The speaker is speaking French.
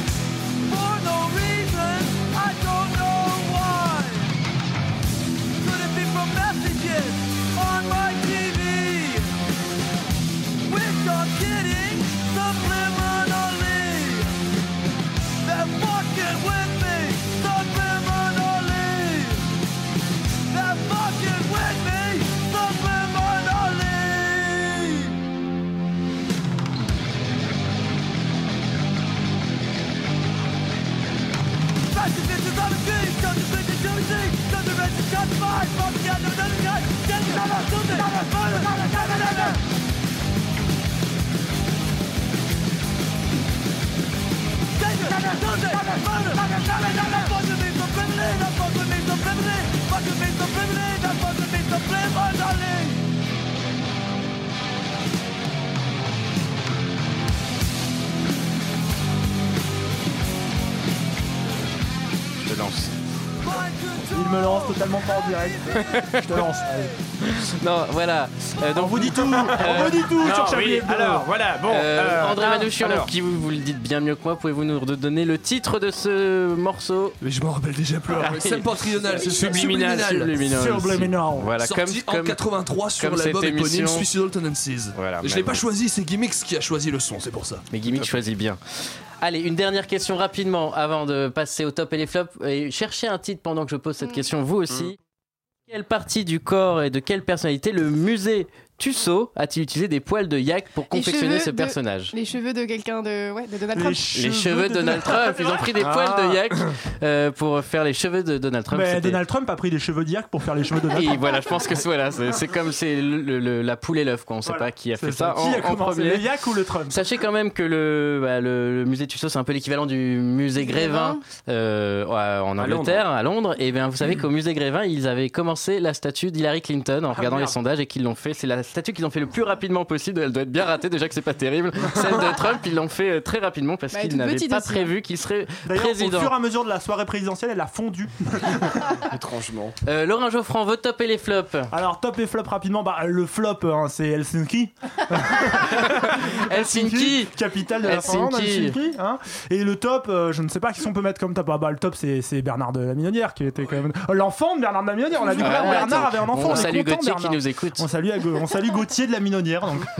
For no reason, I don't know why. Could it be from messages on my TV? Which I'm getting subliminally. They're fucking with me subliminally. They're fucking with me subliminally. Fashion bitches on the street, doesn't fit the jersey, doesn't rent the cut five, fucking out of another gun, get it, never, something, never, further, never, never, never. Danger, never, something, never, further, never, never, never. Fuck with me subliminally, that fuck with me subliminally, fuck with me subliminally, that fuck with me subliminally. Je te lance. Il me lance totalement pas en direct. Je te lance. Allez. Non, voilà. Euh, donc, vous dit tout, on vous dit tout sur Chablis Hebdo. Euh, euh, André alors, Manouchian, alors. qui vous, vous le dites bien mieux que moi, pouvez-vous nous redonner le titre de ce morceau Mais je m'en rappelle déjà plus. Ah, alors. C'est oui. Septentrional, c'est subliminal. Subliminal. Subliminal. Voilà, Sorti comme- en comme- 83 sur comme l'album cette éponyme émission. Suicidal Tendencies. Voilà, je l'ai même. pas choisi, c'est Gimmicks qui a choisi le son, c'est pour ça. Mais Gimmick choisit bien. Allez, une dernière question rapidement avant de passer au top et les flops. Et cherchez un titre pendant que je pose cette Mm. question, vous aussi. Quelle partie du corps et de quelle personnalité le musée Tussaud a-t-il utilisé des poils de yak pour Les confectionner cheveux ce de- personnage Les cheveux de quelqu'un de, ouais, de Donald les Trump. cheveux, de Donald Trump, ils ont pris des poils de yak euh, pour faire les cheveux de Donald Trump. Mais c'était- Donald Trump a pris des cheveux d'Irak pour faire les cheveux de Donald Et Trump. voilà, je pense que c'est voilà, c'est- c'est comme c'est le- le- la poule et l'œuf, quoi. On sait pas qui a fait C'est ça, ça. en, Qui a en commencé, premier. le yak ou le Trump Sachez quand même que le, bah, le, le musée Tussaud, c'est un peu l'équivalent du musée Grévin euh, ouais, en À Angleterre, à Londres. Et bien, vous savez qu'au musée Grévin, ils avaient commencé la statue d'Hillary Clinton Ah, en regardant les merde. sondages et qu'ils l'ont fait. C'est la statue qu'ils ont fait le plus rapidement possible. Elle doit être bien ratée déjà que c'est pas terrible. Celle de Trump, ils l'ont fait euh, très rapidement parce Bah, qu'ils toute n'avaient petite pas aussi, hein. prévu qu'il serait D'ailleurs, président. au fur et à mesure de la soirée présidentielle, elle a fondu. Étrangement. Euh, Laurent Geoffran, vos top et les flops. Alors, top et flop rapidement. Bah, le flop, hein, c'est Helsinki. Helsinki Capitale de la Finlande, Helsinki. Helsinki. hein. Et le top, euh, je ne sais pas qui on peut mettre comme top. Ah, bah, le top, c'est c'est Bernard de la Mignonnière qui était quand même. Euh, L'enfant de Bernard de la Mignonnière. On a vu que Ah ouais, Bernard attends. avait un enfant. On est salue content, Gauthier qui Bernard. nous écoute. On salue, Ag- on salue Salut Gauthier de la Minonnière. donc.